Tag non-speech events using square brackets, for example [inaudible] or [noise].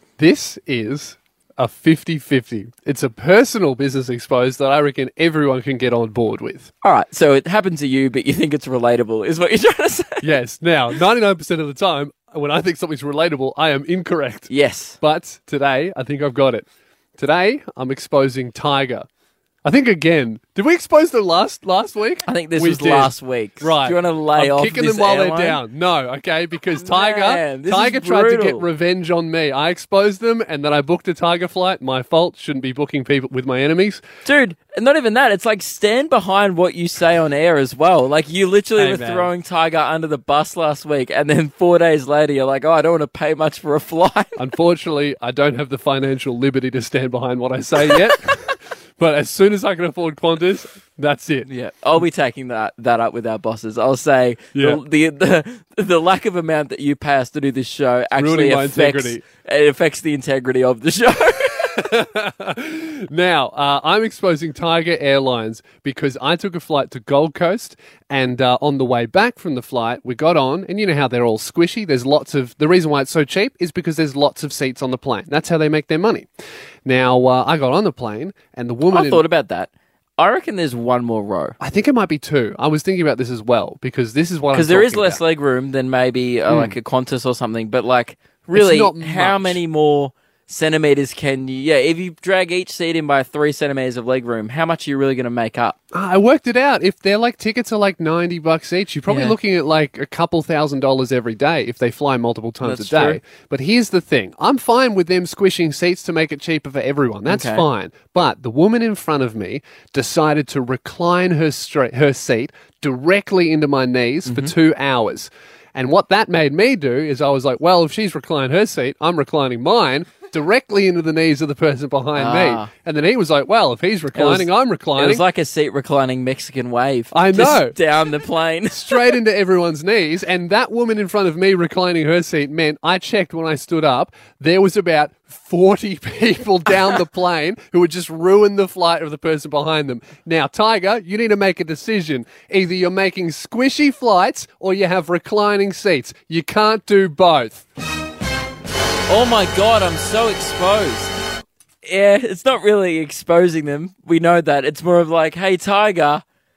This is a 50 50. It's a personal business exposed that I reckon everyone can get on board with. All right, so it happened to you, but you think it's relatable, is what you're trying to say. Yes. Now, 99% of the time, when I think something's relatable, I am incorrect. Yes. But today, I think I've got it. Today, I'm exposing Tiger. I think again, did we expose them last last week? I think this we was last week. Right. Do you wanna lay I'm off kicking this them while airline? Oh, they're down. No, okay, because Tiger Man, this is Tiger tried to get brutal. revenge on me. I exposed them and then I booked a Tiger flight. My fault. Shouldn't be booking people with my enemies. Dude, and not even that. It's like stand behind what you say on air as well. Like you literally Hey, were man. throwing Tiger under the bus last week, and then four days later, you're like, "Oh, I don't want to pay much for a flight." Unfortunately, I don't have the financial liberty to stand behind what I say [laughs] yet. but as soon as I can afford Qantas, that's it. Yeah, I'll be taking that that up with our bosses. I'll say Yeah. the, the the [laughs] the lack of amount that you pay us to do this show actually Ruining my affects integrity. it affects the integrity of [laughs] the show. Now, uh, I'm exposing Tiger Airlines because I took a flight to Gold Coast, and uh, on the way back from the flight, we got on, and you know how they're all squishy. There's lots of the reason why it's so cheap is because there's lots of seats on the plane. That's how they make their money. Now, uh, I got on the plane, and the woman I in- thought about that. I reckon there's one more row I think it might be two. I was thinking about this as well because this is what I'm because there is talking less about. leg room than maybe uh, Mm. like a Qantas or something. But like, really, not how much. many more centimeters can you? Yeah, if you drag each seat in by three centimeters of leg room, how much are you really going to make up? Ah, I worked it out. If they're like tickets are like ninety bucks each, you're probably Yeah. looking at like a couple thousand dollars every day if they fly multiple times That's a day. true. But here's the thing: I'm fine with them squishing seats to make it cheaper for everyone. That's Okay. fine. But the woman in front of me decided to recline her stra- her seat directly into my knees Mm-hmm. for two hours. And what that made me do is I was like, well, if she's reclined her seat, I'm reclining mine directly into the knees of the person behind Ah. me. And then he was like, well, if he's It was- reclining, I'm reclining. It was like a seat reclining Mexican wave. I Just know. down the plane. straight into everyone's knees. And that woman in front of me reclining her seat meant I checked when I stood up, there was about 40 [laughs] people down the plane who would just ruin the flight of the person behind them. Now, Tiger, you need to make a decision. Either you're making squishy flights or you have reclining seats. You can't do both. Oh my god, I'm so exposed. Yeah, it's not really exposing them. We know that. It's more of like, hey, Tiger,